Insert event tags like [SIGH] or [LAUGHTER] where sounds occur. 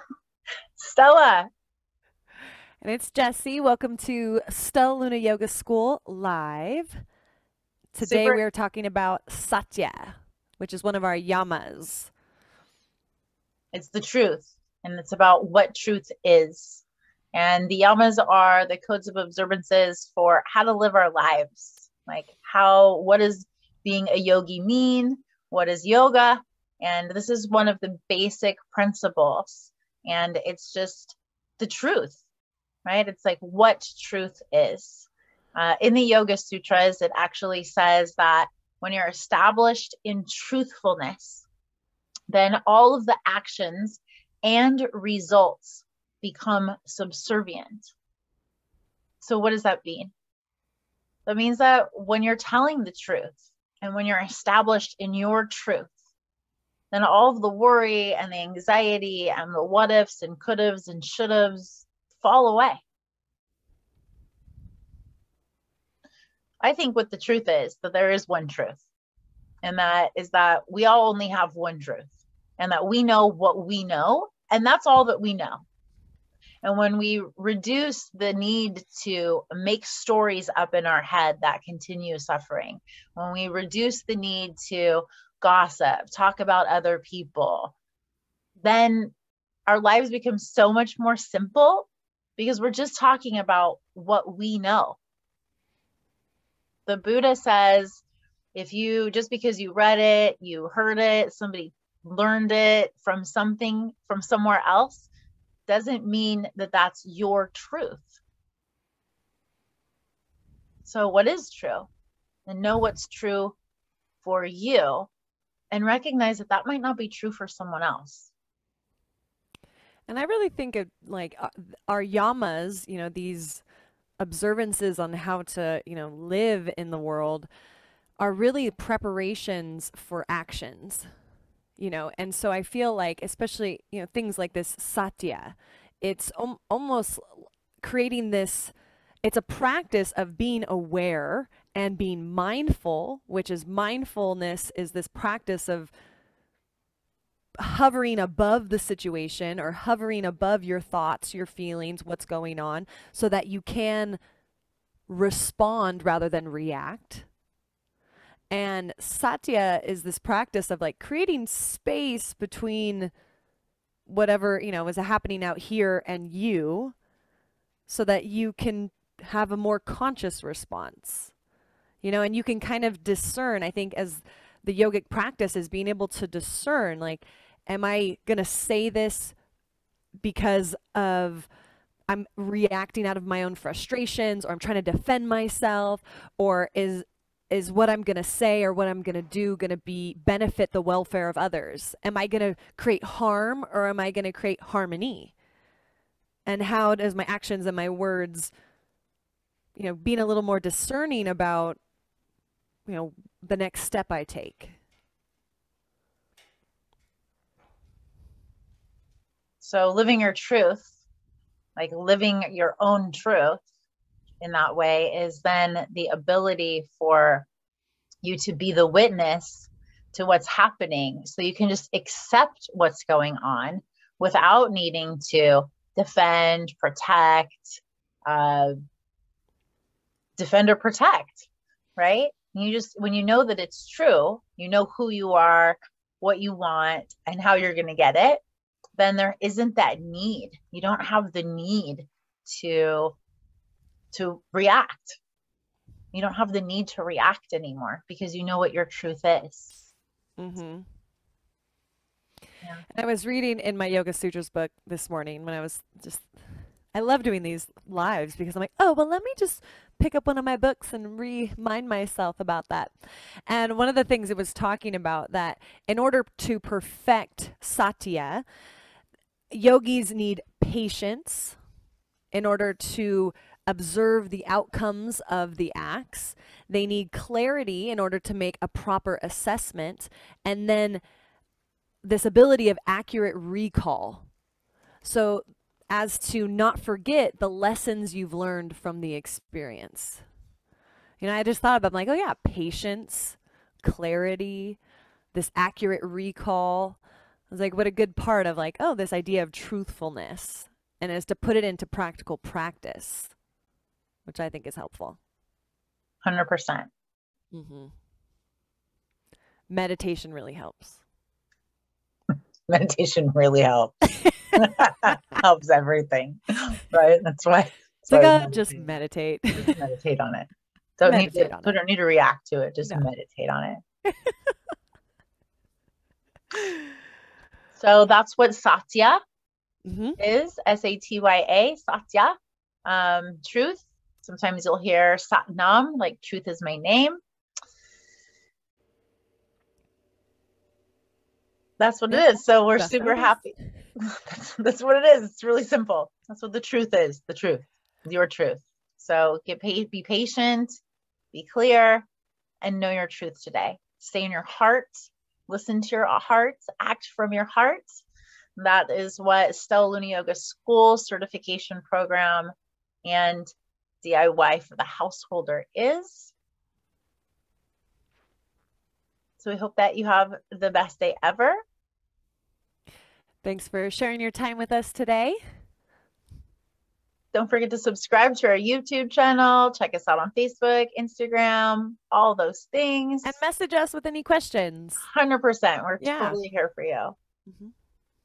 Stella. And it's Jessi. Welcome to Stella Luna Yoga School live. Today Super. we are talking about Satya, which is one of our yamas. It's the truth, and it's about what truth is. And the yamas are the codes of observances for how to live our lives. Like how, what does being a yogi mean? What is yoga? And this is one of the basic principles. And it's just the truth, right? It's like what truth is. Uh, in the Yoga Sutras, it actually says that when you're established in truthfulness, then all of the actions and results become subservient. So, what does that mean? That means that when you're telling the truth and when you're established in your truth, then all of the worry and the anxiety and the what ifs and could haves and should haves fall away. I think what the truth is that there is one truth, and that is that we all only have one truth, and that we know what we know, and that's all that we know. And when we reduce the need to make stories up in our head that continue suffering, when we reduce the need to gossip, talk about other people, then our lives become so much more simple because we're just talking about what we know. The Buddha says if you just because you read it, you heard it, somebody learned it from something from somewhere else, doesn't mean that that's your truth. So, what is true? And know what's true for you and recognize that that might not be true for someone else. And I really think of like uh, our yamas, you know, these observances on how to, you know, live in the world are really preparations for actions. You know, and so I feel like especially, you know, things like this satya, it's om- almost creating this it's a practice of being aware and being mindful, which is mindfulness is this practice of hovering above the situation or hovering above your thoughts, your feelings, what's going on, so that you can respond rather than react. And satya is this practice of like creating space between whatever, you know, is happening out here and you so that you can have a more conscious response. You know, and you can kind of discern, I think, as the yogic practice is being able to discern like am I going to say this because of I'm reacting out of my own frustrations or I'm trying to defend myself or is is what I'm going to say or what I'm going to do going to be benefit the welfare of others? Am I going to create harm or am I going to create harmony? And how does my actions and my words you know being a little more discerning about you know the next step I take? So, living your truth, like living your own truth in that way, is then the ability for you to be the witness to what's happening. So, you can just accept what's going on without needing to defend, protect, uh, defend or protect, right? You just, when you know that it's true, you know who you are, what you want, and how you're going to get it then there isn't that need you don't have the need to to react you don't have the need to react anymore because you know what your truth is Mm-hmm. Yeah. I was reading in my Yoga Sutras book this morning when I was just, I love doing these lives because I'm like, oh, well, let me just pick up one of my books and remind myself about that. And one of the things it was talking about that in order to perfect satya, yogis need patience in order to observe the outcomes of the acts. They need clarity in order to make a proper assessment. And then this ability of accurate recall. So, as to not forget the lessons you've learned from the experience. You know, I just thought about, I'm like, oh yeah, patience, clarity, this accurate recall. I was like, what a good part of like, oh, this idea of truthfulness and is to put it into practical practice, which I think is helpful. 100%. Mm-hmm. Meditation really helps. [LAUGHS] Meditation really helps. [LAUGHS] [LAUGHS] helps everything, right? That's why. It's like, just meditate. Just meditate on it. Don't meditate need to. Don't need to react to it. Just no. meditate on it. [LAUGHS] so that's what satya mm-hmm. is. S A T Y A. Satya. Um, truth. Sometimes you'll hear Satnam, like truth is my name. That's what it is. So we're that's super happy. [LAUGHS] that's, that's what it is. It's really simple. That's what the truth is. The truth, your truth. So get paid, be patient, be clear, and know your truth today. Stay in your heart, listen to your heart, act from your heart. That is what Stella Luna Yoga School certification program and DIY for the householder is. So we hope that you have the best day ever. Thanks for sharing your time with us today. Don't forget to subscribe to our YouTube channel. Check us out on Facebook, Instagram, all those things. And message us with any questions. 100%. We're yeah. totally here for you. Mm-hmm.